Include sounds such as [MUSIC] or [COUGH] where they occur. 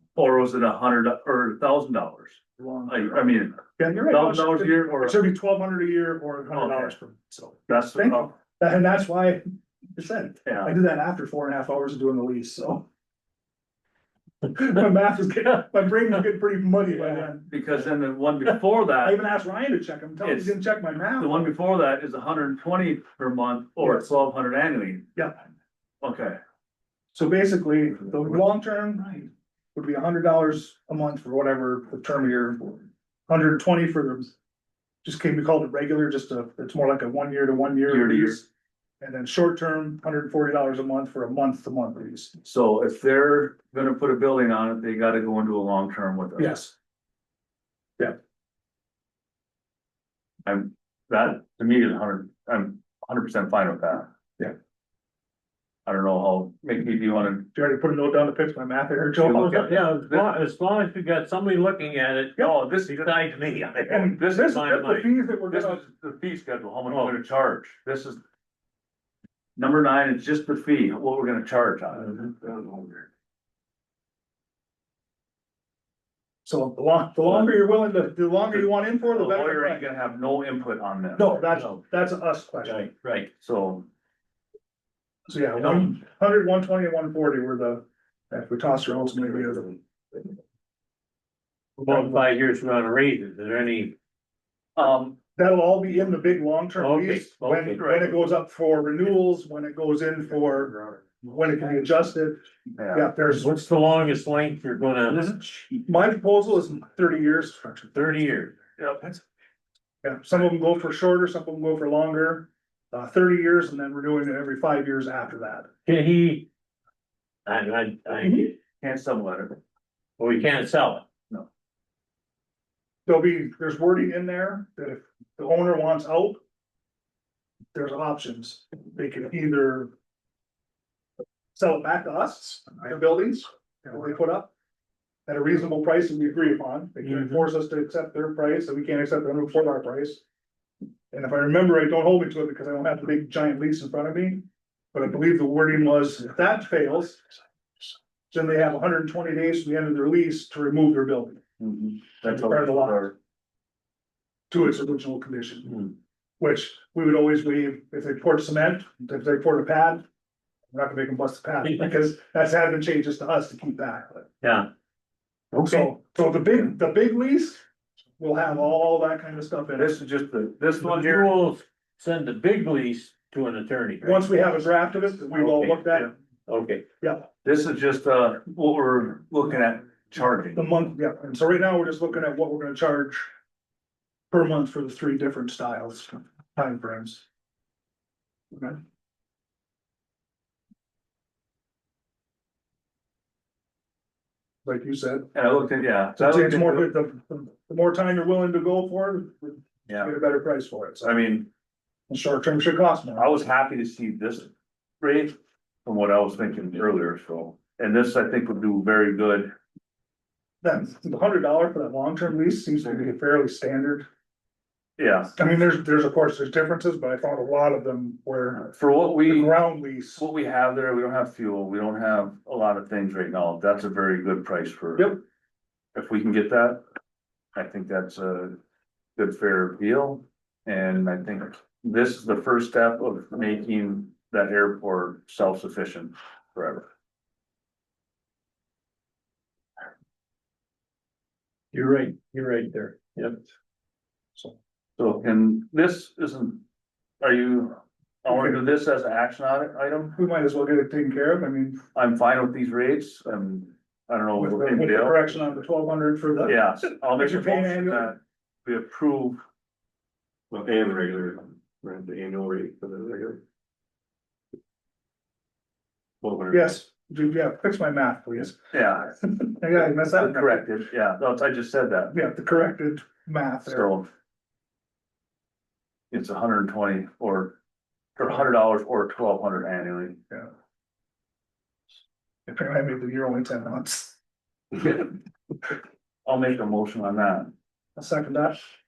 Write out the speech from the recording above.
or was it a hundred or a thousand dollars? I, I mean, yeah, you're right. thousand dollars a year or, It should be twelve hundred a year or hundred dollars per, so, that's, Thank you. oh, and that's why, percent, I yeah, did that after four and a half hours of doing the lease, so. [LAUGHS] My math is getting, my brain was getting pretty muddy by then. because then the one before I that, even asked Ryan to check them, tell him he It's- didn't check my math. the one before that is hundred and twenty per month or Yes. twelve hundred annually. Yeah. Okay, So basically, the long term would be hundred dollars a month for whatever the term of year, hundred twenty for the. Just can be called it regular, just a, it's more like a one year to one Year year to year. lease. And then short term, hundred and forty dollars a month for a month to month lease. so if they're gonna put a building on it, they gotta go into a long term with us. Yes. I'm, that, to me, is hundred, I'm hundred percent fine with that. Yeah. I don't know how, make me, do you wanna Did you already put a note down to fix my math there, look Joe? at- Yeah, as long, as long as we got somebody looking at it No, oh, this is, besides me. And this this is is that's my the Oh. money. fees that we're this gonna, is the fee schedule, how much we're gonna charge, this is. Number nine is just the fee, what we're gonna charge on so the long, the longer you're willing to, the longer you want in it. for, The the lawyer ain't better. gonna have no input on this. No, that's, that's an us question. Right, right. So, So yeah, one hundred, one twenty, and one forty were the, if we toss our ultimate, we have the. About five years we're gonna raise it. Is there any, um, That'll all be in the big long-term Okay, lease, okay. when, when it goes up for renewals, when it goes in for, when it can be adjusted. yeah, Yeah, Mm-hmm. there's, what's the longest length you're gonna, my proposal is thirty years. thirty years? Yeah, some of them go for shorter, some of them go for longer, uh, thirty years and then renewing it every five years after that. Can he? I, I, I, Mm-hmm. can't sublet it, well, we can't sell it. There'll be, there's wording in there that if the owner wants out. There's options, they can either. Sell it back to us, the buildings, that we put up. At a reasonable price and we agree upon, they can Mhm. force us to accept their price, and we can't accept them before our price. And if I remember, right, don't hold me to it because I don't have the big giant lease in front of me, but I believe the wording was, if that fails. Then they have hundred and twenty days from the end of their lease to remove their building that's. Burn Mm-hmm. the lot. Mm-hmm. all. to its original condition, Hmm. which we would always leave if they poured cement, if they poured a pad. We're not gonna make them [LAUGHS] bust the pad because that's having changes to us to keep that. Yeah. Okay, So, so the big, the big lease will have all that kind of stuff in This it. is just the, this one you here, will send the big lease to an attorney. right? Once we have a draft of it, that we've all looked at, Okay, yeah, this is just, uh, what we're looking at charging. the month, yeah, and so right now, we're just looking at what we're gonna charge. Per month for the three different styles, timeframes. Okay. Like you said. And I looked at, yeah. so I So looked it's more, into it. the, the, the more time you're willing to go for, it, you Yeah, get a better price for it, so I so, mean, and short term should cost more. I was happy to see this rate from what I was thinking earlier, so, and this I think would do very good. Then, the hundred dollar for that long term lease seems to be fairly standard, Yeah, I mean, there's, there's, of course, there's differences, but I found a lot of them where for what the we, ground lease. what we have there, we don't have fuel, we don't have a lot of things right now, that's a very good price for. Yep. If we can get that, I think that's a good fair deal, and I think this is the first step of making that airport self-sufficient forever. you're right, you're right there, yep. So, and this isn't, are you, I wanna do this as an action on item? We might as well get it taken care of, I mean, I'm fine with these rates, um, I don't know. with the what with the anybody else- correction on the twelve hundred for the, Yes, I'll make But a you're paying motion annual. that we approve. Well, and regular, right, the annual rate for the regular. Well, whatever. yes, do- yeah, fix my math, please. Yeah, Yeah, I messed that up. corrected, yeah, no, I just said that, Yeah, the corrected math there, so. It's hundred and twenty or, or hundred dollars or twelve [LAUGHS] hundred annually. I made the year only ten months, I'll make a motion on that. a second that.